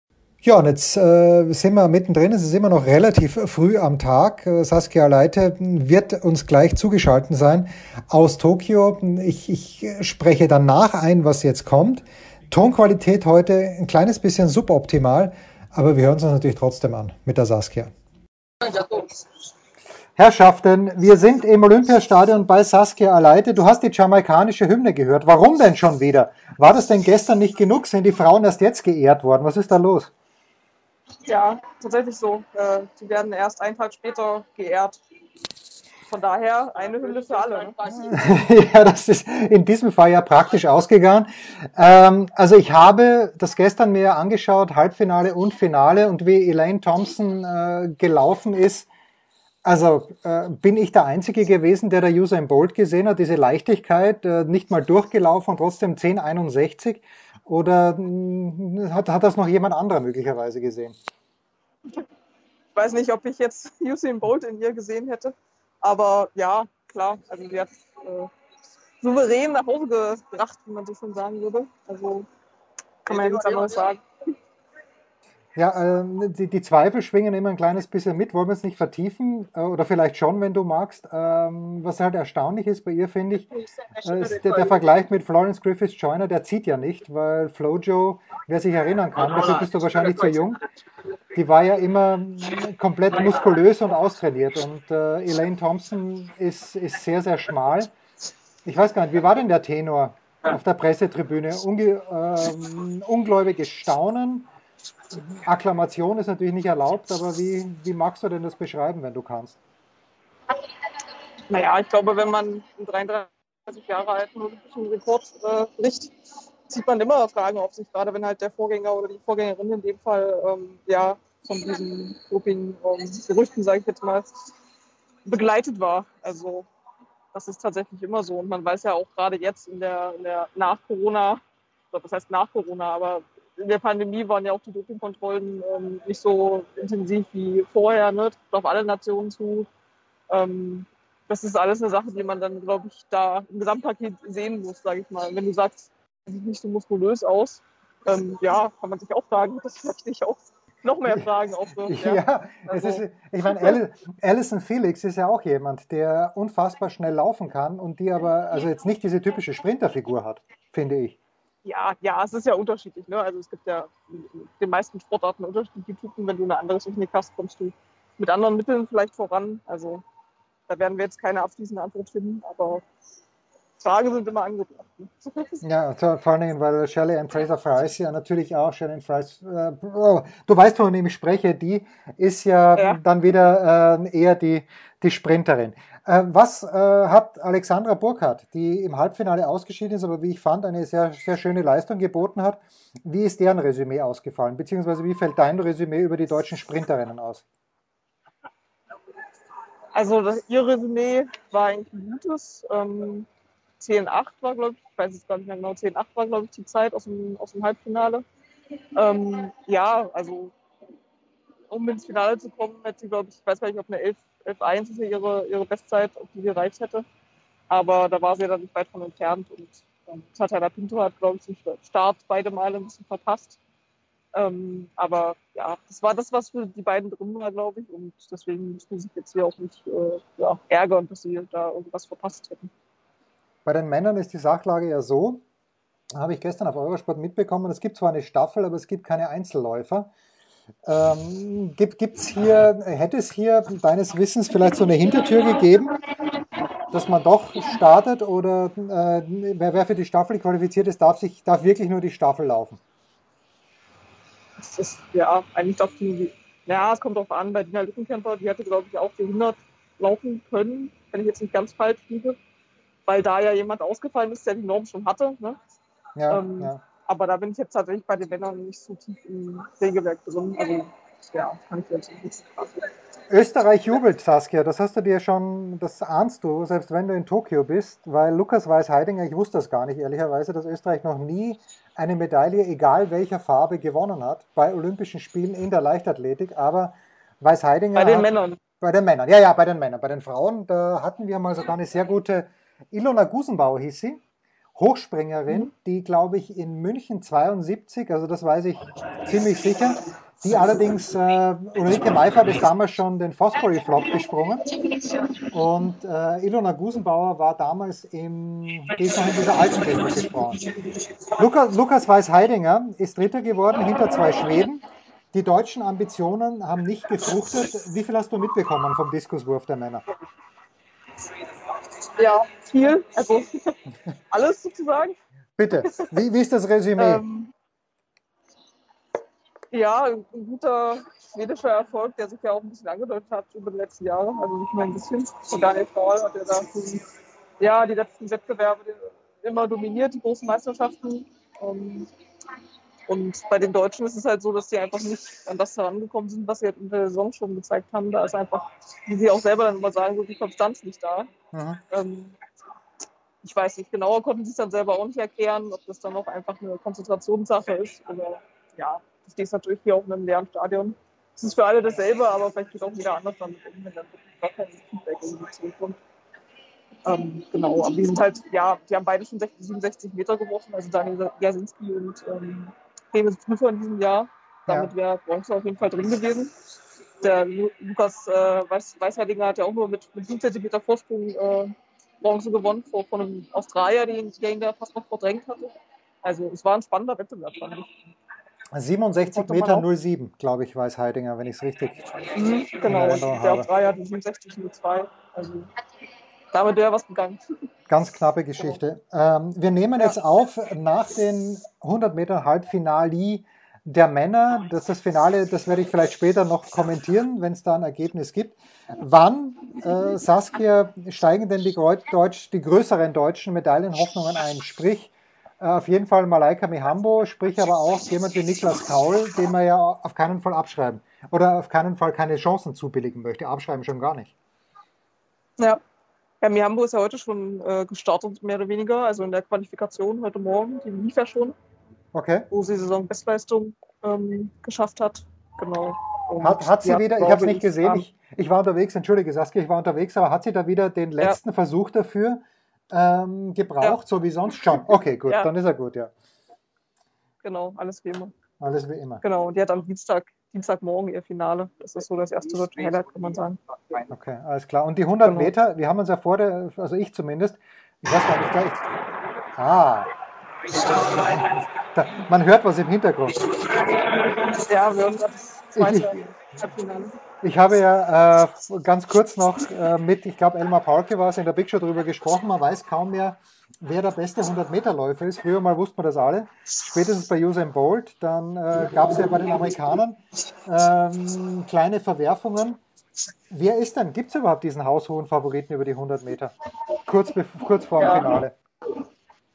Ja, und jetzt äh, sind wir mittendrin. Es ist immer noch relativ früh am Tag. Äh, Saskia Leite wird uns gleich zugeschaltet sein aus Tokio. Ich, ich spreche danach ein, was jetzt kommt. Tonqualität heute ein kleines bisschen suboptimal, aber wir hören uns natürlich trotzdem an mit der Saskia. Herrschaften, wir sind im Olympiastadion bei Saskia Aleite. Du hast die jamaikanische Hymne gehört. Warum denn schon wieder? War das denn gestern nicht genug? Sind die Frauen erst jetzt geehrt worden? Was ist da los? Ja, tatsächlich so. Äh, die werden erst einen Tag später geehrt. Von daher eine Hymne für alle. Ne? ja, das ist in diesem Fall ja praktisch ausgegangen. Ähm, also ich habe das gestern mir angeschaut, Halbfinale und Finale und wie Elaine Thompson äh, gelaufen ist. Also äh, bin ich der Einzige gewesen, der der User im Bolt gesehen hat, diese Leichtigkeit, äh, nicht mal durchgelaufen und trotzdem 1061. Oder hm, hat, hat das noch jemand anderer möglicherweise gesehen? Ich weiß nicht, ob ich jetzt Usain Bolt in ihr gesehen hätte. Aber ja, klar, also sie hat äh, souverän nach Hause gebracht, wie man so schon sagen würde. Also kann man ja nichts anderes sagen. Ja, äh, die, die, Zweifel schwingen immer ein kleines bisschen mit. Wollen wir es nicht vertiefen? Äh, oder vielleicht schon, wenn du magst. Ähm, was halt erstaunlich ist bei ihr, finde ich, äh, ist der, der, Vergleich mit Florence Griffiths Joyner, der zieht ja nicht, weil Flojo, wer sich erinnern kann, dafür bist du wahrscheinlich zu jung, die war ja immer komplett muskulös und austrainiert. Und äh, Elaine Thompson ist, ist sehr, sehr schmal. Ich weiß gar nicht, wie war denn der Tenor auf der Pressetribüne? Unge, ähm, ungläubiges Staunen Akklamation ist natürlich nicht erlaubt, aber wie, wie magst du denn das beschreiben, wenn du kannst? Naja, ich glaube, wenn man einen 33 Jahre alten olympischen Rekord äh, bricht, zieht man immer Fragen auf sich, gerade wenn halt der Vorgänger oder die Vorgängerin in dem Fall ähm, ja von diesen Doping-Gerüchten, ähm, sage ich jetzt mal, begleitet war. Also das ist tatsächlich immer so. Und man weiß ja auch gerade jetzt in der, in der nach-Corona, das heißt nach Corona, aber in der Pandemie waren ja auch die Dopingkontrollen ähm, nicht so intensiv wie vorher, ne? Trifft auf alle Nationen zu. Ähm, das ist alles eine Sache, die man dann, glaube ich, da im Gesamtpaket sehen muss, sage ich mal. Wenn du sagst, sieht nicht so muskulös aus, ähm, ja, kann man sich auch fragen, das möchte ich auch noch mehr Fragen aufwirft. Ja, ja also. es ist, ich meine, Alison Felix ist ja auch jemand, der unfassbar schnell laufen kann und die aber also jetzt nicht diese typische Sprinterfigur hat, finde ich ja, ja, es ist ja unterschiedlich. Ne? Also es gibt ja in den meisten Sportarten unterschiedliche Typen. Wenn du eine andere Technik hast, kommst du mit anderen Mitteln vielleicht voran. Also da werden wir jetzt keine abschließende Antwort finden, aber Fragen sind immer angebracht. Ne? Ja, vor allem, weil Shelley und Fraser Fries ja natürlich auch, Shelley Fries, äh, oh, du weißt, von wem ich spreche, die ist ja, ja. dann wieder äh, eher die, die Sprinterin. Äh, was äh, hat Alexandra Burkhardt, die im Halbfinale ausgeschieden ist, aber wie ich fand, eine sehr, sehr schöne Leistung geboten hat, wie ist deren Resümee ausgefallen? Beziehungsweise wie fällt dein Resümee über die deutschen Sprinterinnen aus? Also das, ihr Resümee war eigentlich ein gutes. Ähm, 10-8 war, glaube ich, ich weiß es gar nicht mehr genau, 10-8 war, glaube ich, die Zeit aus dem, aus dem Halbfinale. Ähm, ja, also um ins Finale zu kommen, hätte sie, glaube ich, ich weiß gar nicht, ob eine 11, 11-1 ist ja ihre, ihre Bestzeit, ob die gereicht hätte. Aber da war sie ja dann nicht weit von entfernt und ähm, Tatjana Pinto hat, glaube ich, den Start beide Male ein bisschen verpasst. Ähm, aber ja, das war das, was für die beiden drin war, glaube ich. Und deswegen müssen sie sich jetzt hier auch nicht äh, ja, ärgern, dass sie da irgendwas verpasst hätten. Bei den Männern ist die Sachlage ja so, habe ich gestern auf Eurosport mitbekommen, es gibt zwar eine Staffel, aber es gibt keine Einzelläufer. Ähm, gibt, gibt's hier, hätte es hier deines Wissens vielleicht so eine Hintertür gegeben, dass man doch startet oder äh, wer, wer für die Staffel qualifiziert ist, darf, sich, darf wirklich nur die Staffel laufen? Das ist, ja, eigentlich darf die, ja, es kommt darauf an, bei Dina Lückenkämper, die hätte, glaube ich, auch die 100 laufen können, wenn ich jetzt nicht ganz falsch liege, weil da ja jemand ausgefallen ist, der die Norm schon hatte. Ne? Ja, ähm, ja. Aber da bin ich jetzt tatsächlich bei den Männern nicht so tief im Regelwerk drin. Also, ja, kann ich jetzt nicht. Österreich jubelt, Saskia. Das hast du dir schon, das ahnst du, selbst wenn du in Tokio bist, weil Lukas Weiß-Heidinger, ich wusste das gar nicht, ehrlicherweise, dass Österreich noch nie eine Medaille, egal welcher Farbe, gewonnen hat bei Olympischen Spielen in der Leichtathletik. Aber Weiß-Heidinger. Bei den hat, Männern. Bei den Männern, ja, ja, bei den Männern. Bei den Frauen, da hatten wir mal sogar eine sehr gute Ilona Gusenbauer hieß sie. Hochspringerin, mhm. die glaube ich in München 72, also das weiß ich ziemlich sicher, die allerdings, äh, Ulrike Meifert ist damals schon den Fosbury Flop gesprungen und äh, Ilona Gusenbauer war damals im, die ist noch in dieser alten Technik gesprungen. Lukas, Lukas Weiß-Heidinger ist Dritter geworden hinter zwei Schweden. Die deutschen Ambitionen haben nicht gefruchtet. Wie viel hast du mitbekommen vom Diskuswurf der Männer? Ja, viel. Also alles sozusagen. Bitte, wie, wie ist das Resümee? Ähm, ja, ein guter schwedischer Erfolg, der sich ja auch ein bisschen angedeutet hat über die letzten Jahre. Also nicht nur ein bisschen. Und Daniel Paul hat ja da ja, die letzten Wettbewerbe immer dominiert, die großen Meisterschaften. Ähm, und bei den Deutschen ist es halt so, dass sie einfach nicht an das herangekommen sind, was sie halt in der Saison schon gezeigt haben. Da ist einfach, wie sie auch selber dann immer sagen, so die Konstanz nicht da. Mhm. Ähm, ich weiß nicht, genauer konnten sie es dann selber auch nicht erklären, ob das dann auch einfach eine Konzentrationssache ist oder ja, du stehst natürlich hier auch in einem leeren Stadion. Es ist für alle dasselbe, aber vielleicht geht auch wieder anders damit um, wenn dann wirklich gar kein Feedback irgendwie zurückkommt. Ähm, genau, aber die sind halt, ja, die haben beide schon 60, 67 Meter geworfen, also Daniel Jasinski und ähm, Prüfer in diesem Jahr. Damit wäre Bronze auf jeden Fall drin gewesen. Der Lukas äh, Weiß, Weißheiliger hat ja auch nur mit, mit 7 cm Vorsprung äh, Bronze gewonnen vor, von einem Australier, den, der ihn da fast noch verdrängt hatte. Also es war ein spannender Wettbewerb, fand ich. 67 Meter 07, glaube ich, weiß Heidinger, wenn ich es richtig mhm, Genau, der Australier hat 67 02. Also damit wäre was gegangen. Ganz knappe Geschichte. Ähm, wir nehmen ja. jetzt auf nach den 100 Meter Halbfinale der Männer. Das, das Finale, das werde ich vielleicht später noch kommentieren, wenn es da ein Ergebnis gibt. Wann, äh, Saskia, steigen denn die, Deutsch, die größeren deutschen Medaillenhoffnungen ein? Sprich, äh, auf jeden Fall Malaika Mihambo, sprich aber auch jemand wie Niklas Kaul, den man ja auf keinen Fall abschreiben oder auf keinen Fall keine Chancen zubilligen möchte. Abschreiben schon gar nicht. Ja, ja, Mihambo ist ja heute schon äh, gestartet, mehr oder weniger, also in der Qualifikation heute Morgen, die lief ja schon. Okay. Wo sie Saisonbestleistung ähm, geschafft hat. Genau. hat, hat sie wieder, ich habe es nicht gesehen, ich, ich war unterwegs, entschuldige Saskia, ich war unterwegs, aber hat sie da wieder den letzten ja. Versuch dafür ähm, gebraucht, ja. so wie sonst schon? Okay, gut, ja. dann ist er gut, ja. Genau, alles wie immer. Alles wie immer. Genau, und die hat am Dienstag Dienstagmorgen ihr Finale. Das ist so das erste deutsche Highlight, kann man sagen. Okay, alles klar. Und die 100 genau. Meter, wir haben uns ja vor der, also ich zumindest, ich weiß gar nicht, gleich. Ah. Da, man hört was im Hintergrund. Ja, wir hören das zweite Halbfinale. Ich habe ja äh, ganz kurz noch äh, mit, ich glaube, Elmar Paulke war es in der Big Show darüber gesprochen. Man weiß kaum mehr, wer der beste 100-Meter-Läufer ist. Früher mal wussten wir das alle. Spätestens bei Usain Bolt. Dann äh, gab es ja bei den Amerikanern ähm, kleine Verwerfungen. Wer ist denn? Gibt es überhaupt diesen haushohen Favoriten über die 100 Meter? Kurz, kurz vor dem ja. Finale.